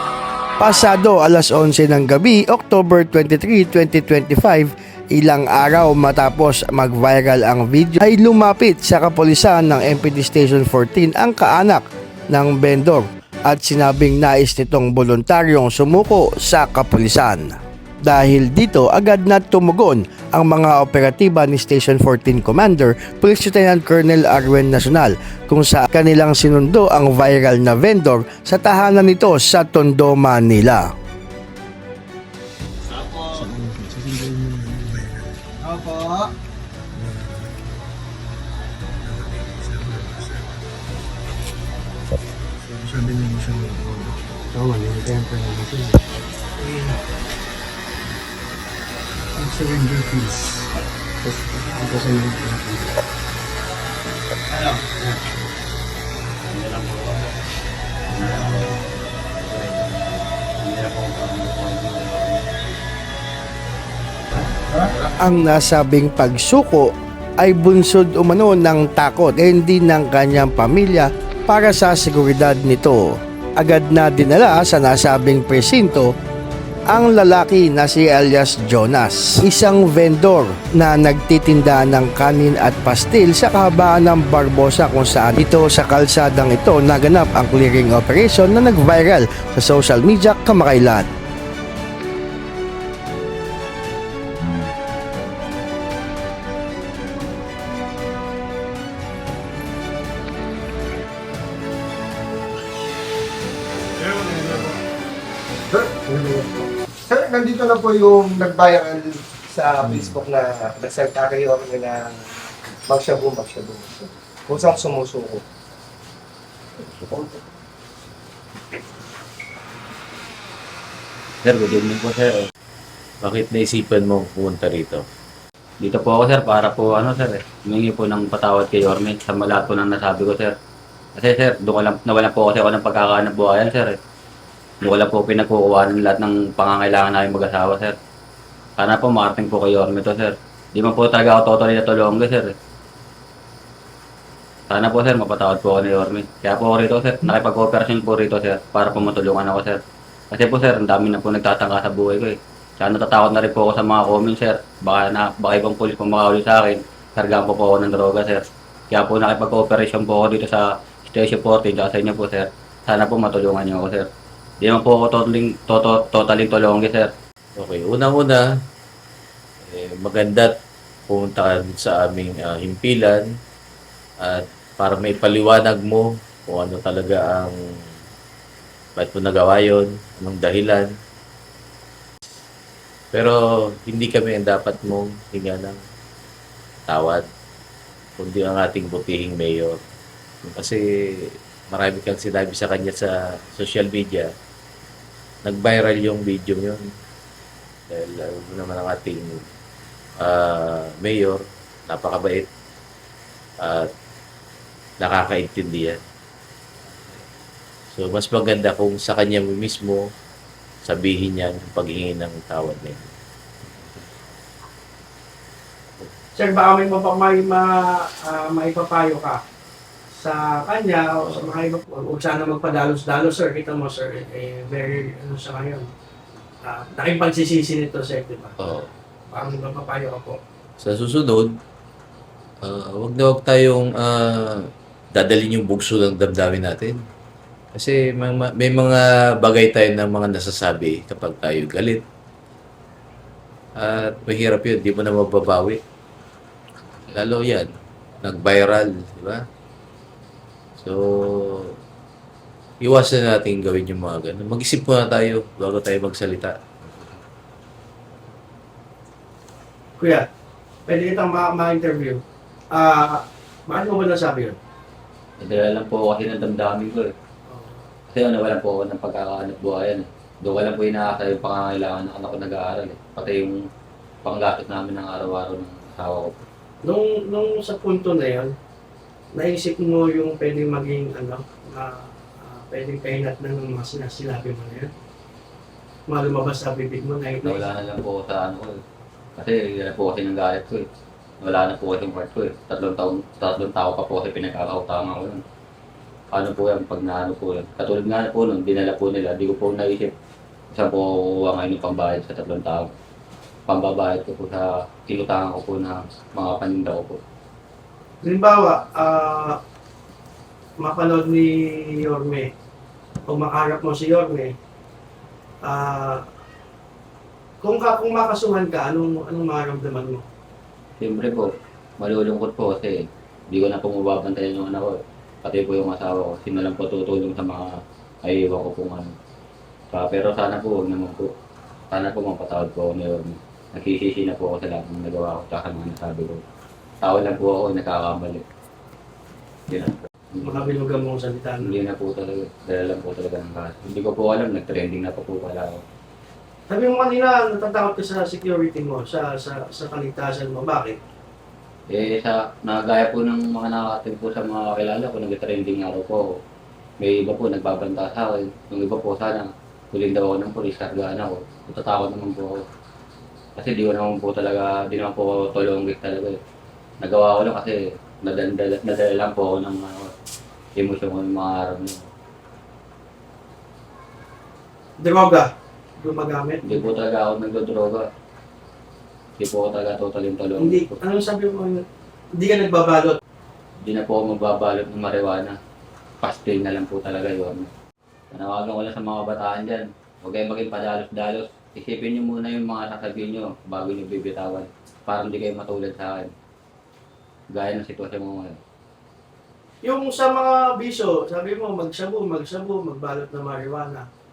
Pasado alas 11 ng gabi, October 23, 2025, ilang araw matapos mag-viral ang video, ay lumapit sa kapulisan ng MPD Station 14 ang kaanak ng vendor at sinabing nais nitong voluntaryong sumuko sa kapulisan. Dahil dito agad na tumugon ang mga operatiba ni Station 14 Commander Police Lieutenant Colonel Arwen Nacional kung sa kanilang sinundo ang viral na vendor sa tahanan nito sa Tondo, Manila. Oo, yung temper na ito. Ang surrender fees. Ito sa yung Ang nasabing pagsuko ay bunsod umano ng takot eh, hindi ng kanyang pamilya para sa seguridad nito. Agad na dinala sa nasabing presinto ang lalaki na si alias Jonas, isang vendor na nagtitinda ng kanin at pastil sa kahabaan ng Barbosa kung saan ito sa kalsadang ito naganap ang clearing operation na nag-viral sa social media kamakailan. Sir, nandito na po yung nag-viral sa Facebook na nagsalta kayo kami na magshabu, magshabu. Kusang sumusuko. Sir, good evening po sir. Bakit naisipan mo pumunta rito? Dito po ako sir para po ano sir eh. Humingi po ng patawad kay Orme sa lahat po ng nasabi ko sir. Kasi sir, doon ko lang, nawalan po kasi ako ng pagkakaanap buhayan sir eh. Lang po pinagkukuha ng lahat ng pangangailangan namin mag-asawa sir. Sana po makarating po kay Orme to sir. Di man po talaga ako totally natulungan ko sir. Sana po sir, mapatawad po ako ni Orme. Kaya po ako rito sir, nakipag-cooperation po rito sir para po matulungan ako sir. Kasi po sir, ang dami na po nagtatangka sa buhay ko eh. Kaya natatakot na rin po ako sa mga comments sir. Baka, na, baka ibang pulis po makahuli sa akin. Kargaan po po ako ng droga sir. Kaya po nakipag-cooperation po ako dito sa Station 14 at sa inyo po sir. Sana po matulungan niyo ako sir. Di man po ako totally, toto, totally tulungan sir. Okay, unang-una, eh, maganda pumunta ka sa aming ah, himpilan at para may paliwanag mo kung ano talaga ang bakit mo nagawa yun, anong dahilan. Pero hindi kami ang dapat mong hinga ng tawad, kundi ang ating butihing mayor. Kasi marami kang sinabi sa kanya sa social media, nag-viral yung video yun. Dahil uh, naman ang ating ah, mayor, napakabait at nakakaintindihan. So, mas maganda kung sa kanya mismo sabihin niya yung paghingi ng tawad niya. Sir, baka may may ma, ah, maipapayo ka sa kanya o sa mga iba po. Huwag sana magpadalos-dalos, sir. Kita mo, sir, eh, very, ano sa ngayon. Uh, nakipagsisisi nito, sir, di ba? Oo. Mapapayo ka po. Sa susunod, ah, wag na wag tayong ah, dadalhin yung bugso ng damdamin natin. Kasi may, may mga bagay tayo ng mga nasasabi kapag tayo galit. At mahirap yun, di mo na mababawi. Lalo yan, nag-viral, di ba? So, iwasan natin gawin yung mga ganun. Mag-isip muna tayo bago tayo magsalita. Kuya, pwede kitang ma- ma-interview. Ah, bakit mo ba nasabi yun? Dahil lang po kasi ng damdamin ko eh. Kasi ano, wala po ako ng pagkakaanap buhayan eh. Doon wala po inaasa yung pangangailangan ng anak ko nag-aaral eh. Pati yung panggastos namin ng araw-araw ng asawa ko. Nung, nung sa punto na yun, naisip mo yung pwedeng maging ano, uh, pwedeng kainat na ng mga sinas- sinabi mo na yun? Mga sa bibig mo na Nawala na lang po sa ano ko eh. Kasi yan po kasi ng galit ko eh. Wala na po kasi yung part ko eh. Tatlong taon, tatlong tao pa po kasi pinagkakautangan ko yun. Ano po yan pag naano po yan. Katulad nga po nun, dinala po nila. Di ko po naisip saan po kukuha ngayon yung pambayad sa tatlong tao. Pambabayad ko po sa inutangan ko po na mga paninda ko po. Halimbawa, ah mapanood ni Yorme o makarap mo si Yorme, ah kung ka kung makasuhan ka, anong anong mararamdaman mo? Siyempre po, malulungkot po kasi hindi ko na po mababantayan yung anak ko. Pati po yung asawa ko. Sino lang po tutulong sa mga aiiwan ko pong ano. Sa- pero sana po, huwag naman po. Sana po mapatawad po ako ni Orme. Nagsisisi na po ako sa lahat ng nagawa ko tsaka mga nasabi ko. Tao lang po ako, nagkakamali. Hindi na po. Makabilugan mo ang salita. Hindi na po talaga. Dala lang po talaga ng kaso. Hindi ko po alam, nag-trending na po po pala ako. Sabi mo kanina, natatakot ka sa security mo, sa sa sa kaligtasan mo. Bakit? Eh, sa, nagaya po ng mga nakakating po sa mga kakilala ko, nag-trending nga raw po. May iba po nagbabanta sa akin. Yung iba po sana, huling daw ako ng polis, kargaan ako. Natatakot naman po ako. Kasi di ko naman po talaga, di naman po ako tolonggik talaga eh. Nagawa ko lang kasi nadala, nadala lang po ako ng ano, emosyon ko ng mga araw na. yun. Droga. Gumagamit. Hindi po talaga ako nagdodroga. Hindi po ako talaga totally tolong. Hindi, ano sabi mo? Hindi ka nagbabalot. Hindi na po ako magbabalot ng marijuana. Pastil na lang po talaga yun. Panawagan ko lang sa mga kabataan dyan. Huwag kayong maging padalos-dalos. Isipin nyo muna yung mga sasabihin nyo bago nyo bibitawan. Para hindi kayo matulad sa akin. Gaya ng sitwasyon mo ngayon. Yung sa mga biso, sabi mo, magsabu, magsabu, magbalot ng marijuana.